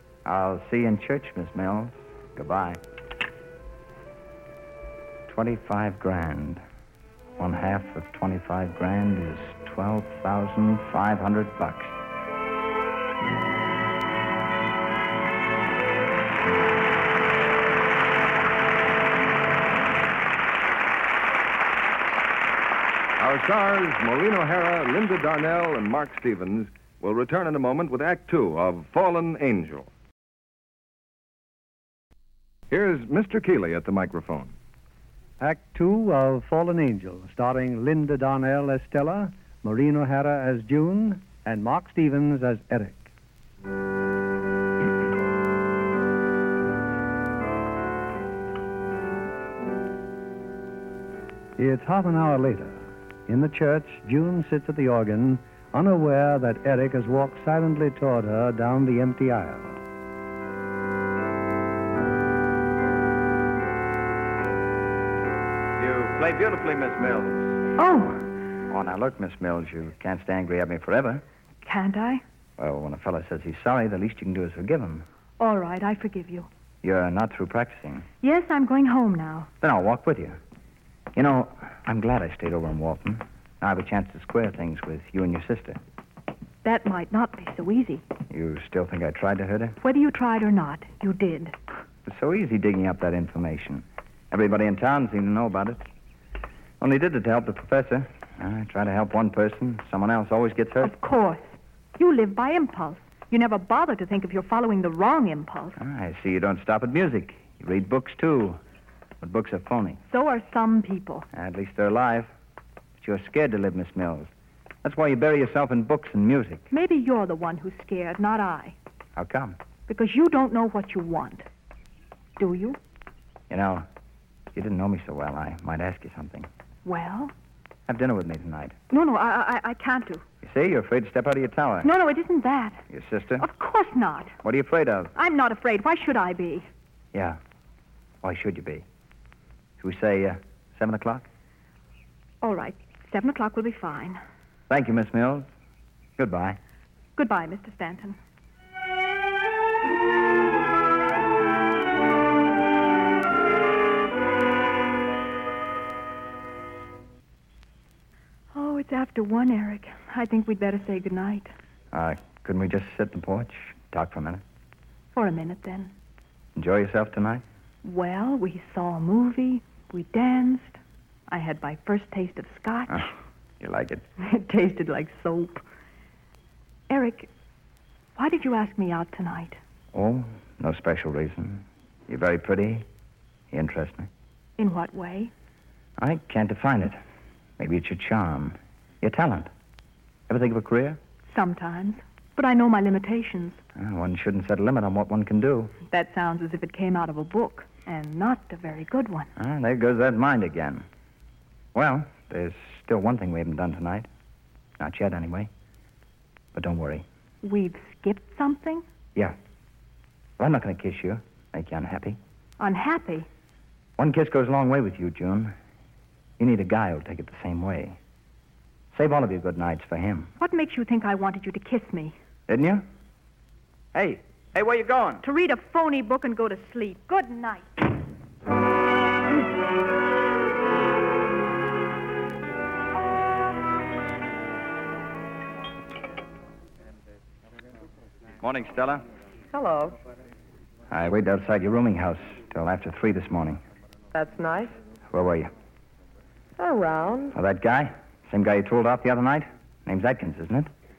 I'll see you in church, Miss Mills. Goodbye. Twenty-five grand. One half of twenty-five grand is twelve thousand five hundred bucks. Our stars, Maureen O'Hara, Linda Darnell, and Mark Stevens, will return in a moment with Act Two of Fallen Angel. Here's Mr. Keeley at the microphone. Act two of Fallen Angel, starring Linda Darnell as Stella, Maureen O'Hara as June, and Mark Stevens as Eric. It's half an hour later. In the church, June sits at the organ, unaware that Eric has walked silently toward her down the empty aisle. You play beautifully, Miss Mills. Oh, Oh, now look, Miss Mills, you can't stay angry at me forever. can't I? Well, when a fellow says he's sorry, the least you can do is forgive him. All right, I forgive you. You're not through practicing. Yes, I'm going home now. Then I'll walk with you. You know, I'm glad I stayed over in Walton. Now I have a chance to square things with you and your sister. That might not be so easy. You still think I tried to hurt her? Whether you tried or not, you did. It's so easy digging up that information. Everybody in town seemed to know about it. Only did it to help the professor. I try to help one person, someone else always gets hurt. Of course. You live by impulse. You never bother to think if you're following the wrong impulse. I see you don't stop at music. You read books, too. But books are phony. So are some people. At least they're alive. But you're scared to live, Miss Mills. That's why you bury yourself in books and music. Maybe you're the one who's scared, not I. How come? Because you don't know what you want. Do you? You know, if you didn't know me so well, I might ask you something. Well? Have dinner with me tonight. No, no, I, I, I can't do. You see, you're afraid to step out of your tower. No, no, it isn't that. Your sister? Of course not. What are you afraid of? I'm not afraid. Why should I be? Yeah. Why should you be? Should we say uh, 7 o'clock? All right, 7 o'clock will be fine. Thank you, Miss Mills. Goodbye. Goodbye, Mr. Stanton. Oh, it's after one, Eric. I think we'd better say goodnight. Uh, couldn't we just sit in the porch, talk for a minute? For a minute, then. Enjoy yourself tonight? Well, we saw a movie. We danced. I had my first taste of scotch. Oh, you like it? It tasted like soap. Eric, why did you ask me out tonight? Oh, no special reason. You're very pretty. You interest me. In what way? I can't define it. Maybe it's your charm, your talent. Ever think of a career? Sometimes. But I know my limitations. Uh, one shouldn't set a limit on what one can do. That sounds as if it came out of a book, and not a very good one. Ah, there goes that mind again. Well, there's still one thing we haven't done tonight. Not yet, anyway. But don't worry. We've skipped something? Yeah. Well, I'm not going to kiss you, make you unhappy. Unhappy? One kiss goes a long way with you, June. You need a guy who'll take it the same way. Save all of your good nights for him, What makes you think I wanted you to kiss me? didn't you? Hey, hey, where you going? To read a phony book and go to sleep. Good night. Morning, Stella. Hello. I waited outside your rooming house till after three this morning. That's nice. Where were you? Around. Oh, that guy? Same guy you tooled off the other night? Name's Atkins, isn't it?